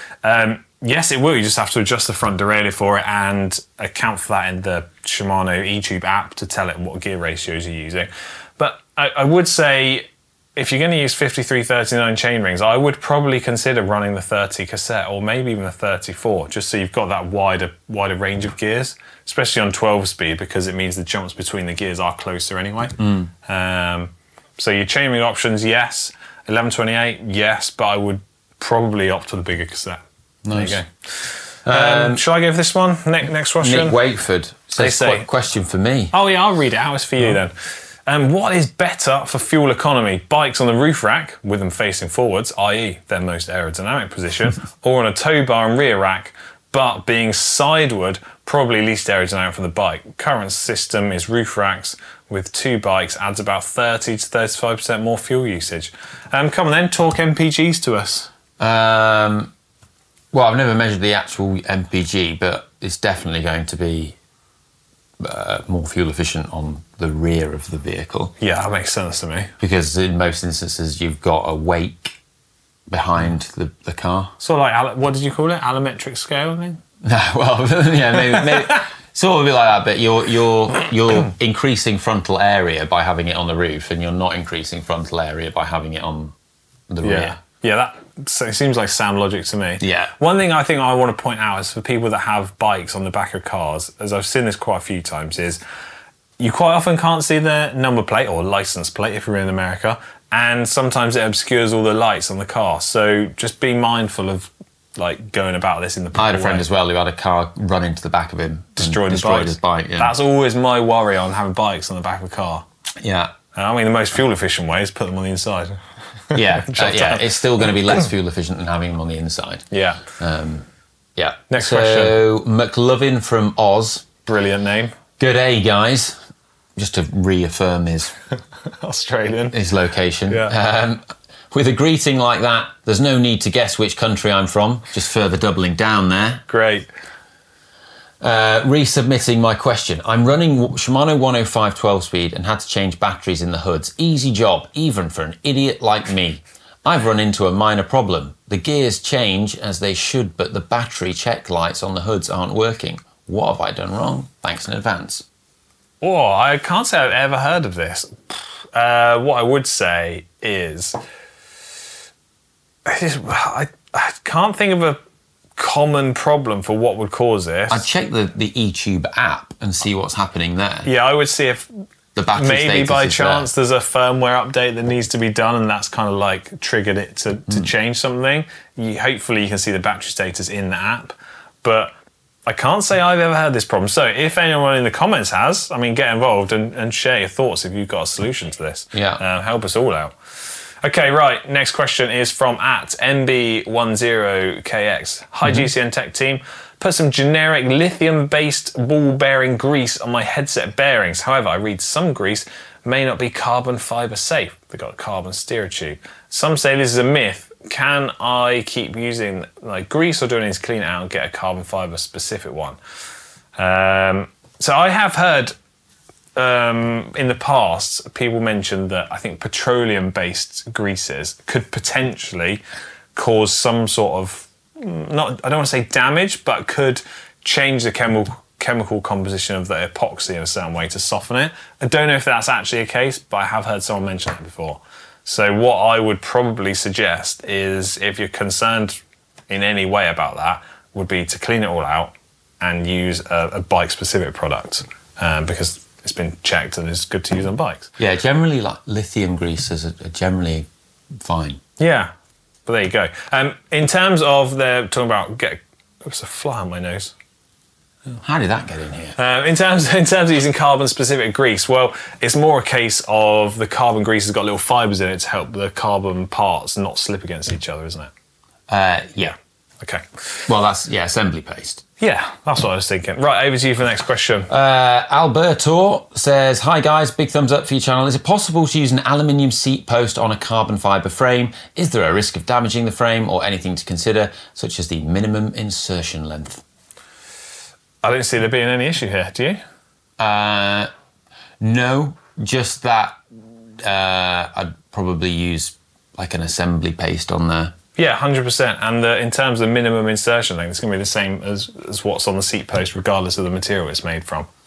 Um, yes, it will. You just have to adjust the front derailleur for it and account for that in the Shimano eTube app to tell it what gear ratios you're using. But I, I would say if you're going to use 5339 chain rings, I would probably consider running the 30 cassette or maybe even the 34, just so you've got that wider wider range of gears, especially on 12 speed because it means the jumps between the gears are closer anyway. Um, so your chain ring options, yes. 1128, yes, but I would probably opt for the bigger cassette. Nice. There you go. Um, shall I go for this one? Ne- next question. Nick Wakeford says, say- "Qu- question for me. Oh yeah, I'll read it out. It's for you then. Um, what is better for fuel economy? Bikes on the roof rack with them facing forwards, i.e., their most aerodynamic position, or on a tow bar and rear rack, but being sideward, probably least aerodynamic for the bike. Current system is roof racks with two bikes adds about 30 to 35% more fuel usage. Um, come on then, talk MPGs to us. Um, well, I've never measured the actual MPG, but it's definitely going to be uh, more fuel efficient on the rear of the vehicle Yeah, that makes sense to me. because in most instances you've got a wake behind the, the car. So like, what did you call it? Allometric scaling? No, well, yeah, maybe, maybe Sort of bit like that, but you're you're you're increasing frontal area by having it on the roof, and you're not increasing frontal area by having it on the Yeah. rear. Yeah, that so it seems like sound logic to me. Yeah. One thing I think I want to point out is for people that have bikes on the back of cars, as I've seen this quite a few times, is you quite often can't see the number plate or license plate if you're in America, and sometimes it obscures all the lights on the car. So just be mindful of like going about this in the. I had a friend way. as well who had a car run into the back of him, Destroyed, destroyed his bike. Yeah, That's always my worry on having bikes on the back of a car. yeah, I mean, the most fuel efficient way is put them on the inside. yeah, uh, yeah. It's still going to be less fuel efficient than having them on the inside. Yeah. Yeah. Next question. so, McLovin from Oz. Brilliant name. Good day, guys. Just to reaffirm his Australian. his location. Yeah. Um, with a greeting like that, there's no need to guess which country I'm from. Just further doubling down there. Great. Uh, resubmitting my question. I'm running Shimano 105 12 speed and had to change batteries in the hoods. Easy job, even for an idiot like me. I've run into a minor problem. The gears change as they should, but the battery check lights on the hoods aren't working. What have I done wrong? Thanks in advance. Oh, I can't say I've ever heard of this. Uh, what I would say is, I, just, I, I can't think of a common problem for what would cause this. I'd check the, the eTube app and see what's happening there. yeah, I would see if The battery maybe by chance there. there's a firmware update that needs to be done and that's kind of like triggered it to, to change something. You, hopefully you can see the battery status in the app. But I can't say I've ever had this problem. So if anyone in the comments has, I mean, get involved and, and share your thoughts if you've got a solution to this. Yeah. Uh, help us all out. Okay, right. Next question is from at MB10KX. Hi, GCN Tech team. Put some generic lithium based ball bearing grease on my headset bearings. However, I read some grease may not be carbon fiber safe. They've got a carbon steer tube. Some say this is a myth. Can I keep using like grease or do I need to clean it out and get a carbon fiber specific one? Um, so I have heard um, in the past, people mentioned that I think petroleum based greases could potentially cause some sort of not I don't want to say damage, but could change the chemical chemical composition of the epoxy in a certain way to soften it. I don't know if that's actually a case, but I have heard someone mention it before. So what I would probably suggest is if you're concerned in any way about that, would be to clean it all out and use a, a bike specific product um, because it's been checked and it's good to use on bikes. Yeah, generally, like lithium greases are, generally fine. Yeah, but there you go. Um, in terms of the talking about get, oops, a fly on my nose. How did that get in here? Um, in terms in terms of using carbon specific grease, well, it's more a case of the carbon grease has got little fibres in it to help the carbon parts not slip against each other, isn't it? Uh, yeah. Okay. Well, that's yeah, assembly paste. Yeah, that's what I was thinking. Right, over to you for the next question. Uh, Alberto says, "Hi guys, big thumbs up for your channel. Is it possible to use an aluminium seat post on a carbon fibre frame? Is there a risk of damaging the frame or anything to consider, such as the minimum insertion length?" I don't see there being any issue here. Do you? Uh, no, just that uh, I'd probably use like an assembly paste on there. Yeah, hundred percent. And the, in terms of the minimum insertion length, it's going to be the same as, as what's on the seat post, regardless of the material it's made from.